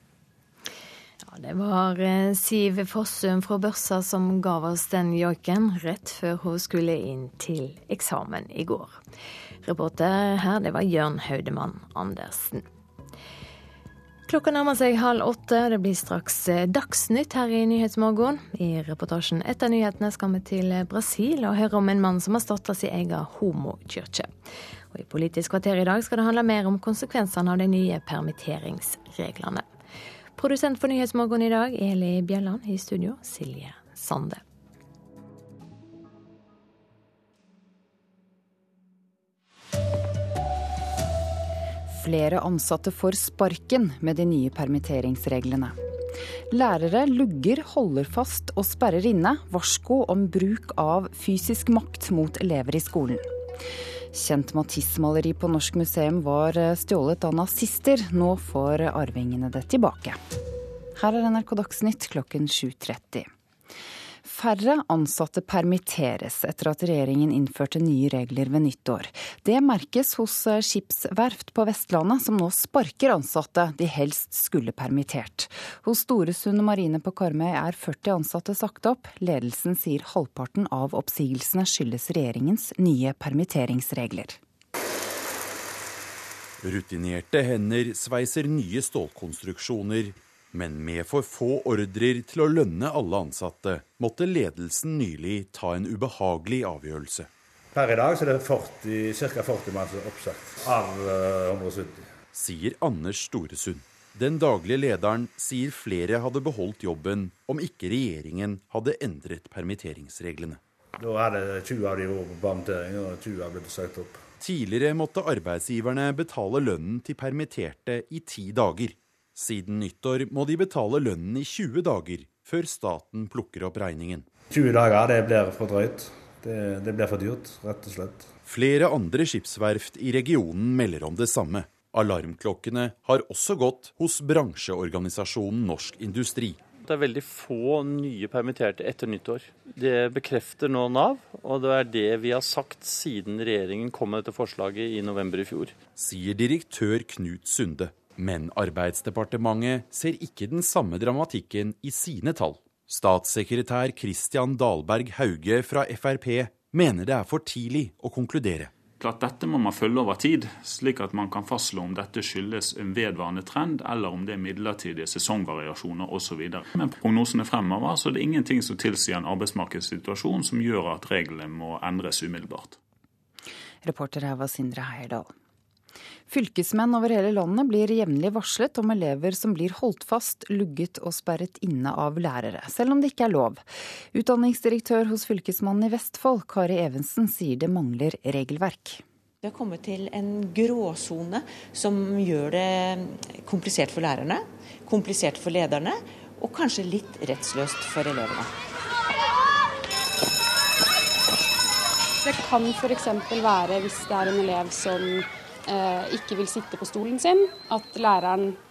Siv Fossum fra Børsa som ga oss den joiken rett før hun skulle inn til eksamen i går. Reporter her, det var Jørn Haudemann Andersen. Klokka nærmer seg halv åtte. Det blir straks eh, Dagsnytt her i Nyhetsmorgen. I reportasjen etter nyhetene skal vi til Brasil og høre om en mann som har starta sin egen homokirke. Og I Politisk kvarter i dag skal det handle mer om konsekvensene av de nye permitteringsreglene. Produsent for Nyhetsmorgen i dag, Eli Bjelland. I studio, Silje Sande. Flere ansatte får sparken med de nye permitteringsreglene. Lærere lugger, holder fast og sperrer inne. Varsko om bruk av fysisk makt mot elever i skolen. Kjent Matisse-maleri på Norsk museum var eh, stjålet av nazister. Nå får arvingene det tilbake. Her er NRK Dagsnytt klokken 7.30. Færre ansatte permitteres etter at regjeringen innførte nye regler ved nyttår. Det merkes hos eh, skipsverft på Vestlandet, som nå sparker ansatte de helst skulle permittert. Hos Storesund Marine på Karmøy er 40 ansatte sagt opp. Ledelsen sier halvparten av oppsigelsene skyldes regjeringens nye permitteringsregler. Rutinerte hender sveiser nye stålkonstruksjoner men med for få ordrer til å lønne alle ansatte, måtte ledelsen nylig ta en ubehagelig avgjørelse. Per i dag er det 40, ca. 40 mann som er oppsagt av 170. Eh, sier Anders Storesund. Den daglige lederen sier flere hadde beholdt jobben om ikke regjeringen hadde endret permitteringsreglene. Da er det 20 av de vært på permittering, og 20 har blitt sagt opp. Tidligere måtte arbeidsgiverne betale lønnen til permitterte i ti dager. Siden nyttår må de betale lønnen i 20 dager, før staten plukker opp regningen. 20 dager, det blir for drøyt. Det, det blir for dyrt, rett og slett. Flere andre skipsverft i regionen melder om det samme. Alarmklokkene har også gått hos bransjeorganisasjonen Norsk Industri. Det er veldig få nye permitterte etter nyttår. Det bekrefter nå Nav, og det er det vi har sagt siden regjeringen kom med dette forslaget i november i fjor. Sier direktør Knut Sunde. Men Arbeidsdepartementet ser ikke den samme dramatikken i sine tall. Statssekretær Christian Dahlberg Hauge fra Frp mener det er for tidlig å konkludere. Klart Dette må man følge over tid, slik at man kan fastslå om dette skyldes en vedvarende trend, eller om det er midlertidige sesongvariasjoner osv. Men prognosene fremover så er det ingenting som tilsier en arbeidsmarkedssituasjon som gjør at reglene må endres umiddelbart. Reporter her var Sindre Heierdal. Fylkesmenn over hele landet blir jevnlig varslet om elever som blir holdt fast, lugget og sperret inne av lærere, selv om det ikke er lov. Utdanningsdirektør hos Fylkesmannen i Vestfold, Kari Evensen, sier det mangler regelverk. Vi har kommet til en gråsone som gjør det komplisert for lærerne, komplisert for lederne og kanskje litt rettsløst for elevene. Det kan f.eks. være hvis det er en elev som ikke vil sitte på stolen sin, at læreren